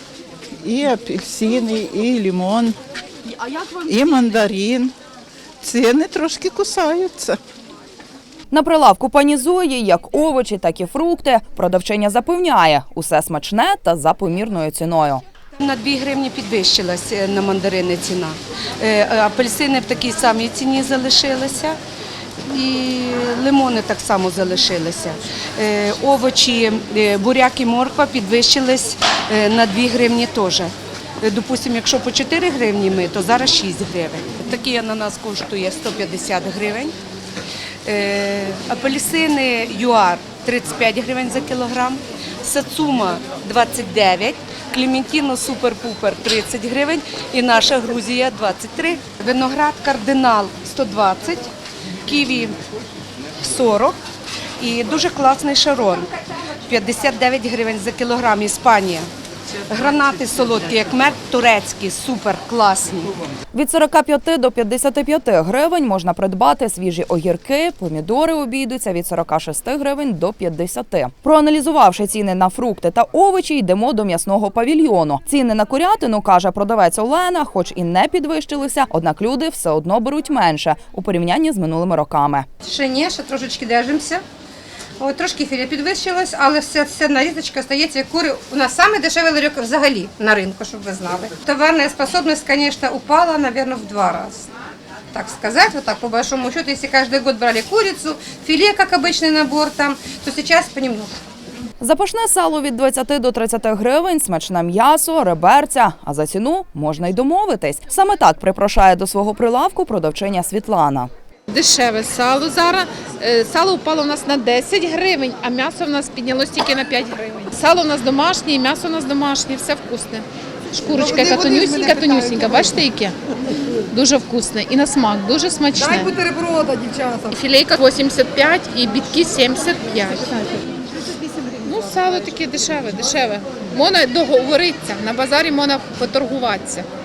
І апельсини, і лимон, і мандарин. Ціни трошки кусаються. На прилавку пані Зої як овочі, так і фрукти. Продавчиня запевняє, усе смачне та за помірною ціною. На 2 гривні підвищилась е, на мандарини ціна. Е, Апельсини в такій самій ціні залишилися. І лимони так само залишилися. Е, Овочі, буряк і морква підвищились на 2 гривні теж. Допустимо, якщо по 4 гривні ми, то зараз 6 гривень. Такий ананас коштує 150 гривень. Апельсини ЮАР 35 гривень за кілограм, Сацума 29, Клементіно Супер-Пупер 30 гривень і наша Грузія 23. Виноград Кардинал 120, Ківі 40 і дуже класний шарон 59 гривень за кілограм Іспанія. Гранати солодкі, як мед, турецькі, супер класні. Від 45 до 55 гривень можна придбати свіжі огірки, помідори обійдуться від 46 гривень до 50. Проаналізувавши ціни на фрукти та овочі, йдемо до м'ясного павільйону. Ціни на курятину, каже продавець Олена, хоч і не підвищилися, однак люди все одно беруть менше у порівнянні з минулими роками. Ще ні, ще трошечки держимося. От, Трошки філія підвищилась, але все, все нарізочка стається як кури. У нас саме дешевий ларьок взагалі на ринку, щоб ви знали. Товарна способність, звісно, упала, мабуть, в два рази. так сказать, вот так по большому счету, если каждый год брали курицу, филе, как обычный набор там, то сейчас понемножку. Запашне сало від 20 до 30 гривень, смачне м'ясо, реберця. А за ціну можна й домовитись. Саме так припрошає до свого прилавку продавчиня Світлана. Дешеве сало зараз. Е, Сало впало у нас на 10 гривень, а м'ясо в нас піднялось тільки на 5 гривень. Сало у нас домашнє, і м'ясо у нас домашнє, все вкусне. Шкурочка яка тонюсінька, тонюсінька, бачите яке? Дуже вкусне. І на смак, дуже смачне. Дай бутерброда, дівчата. Філейка 85 і бітки 75. Ну, сало таке дешеве, дешеве. Можна договоритися, на базарі можна поторгуватися.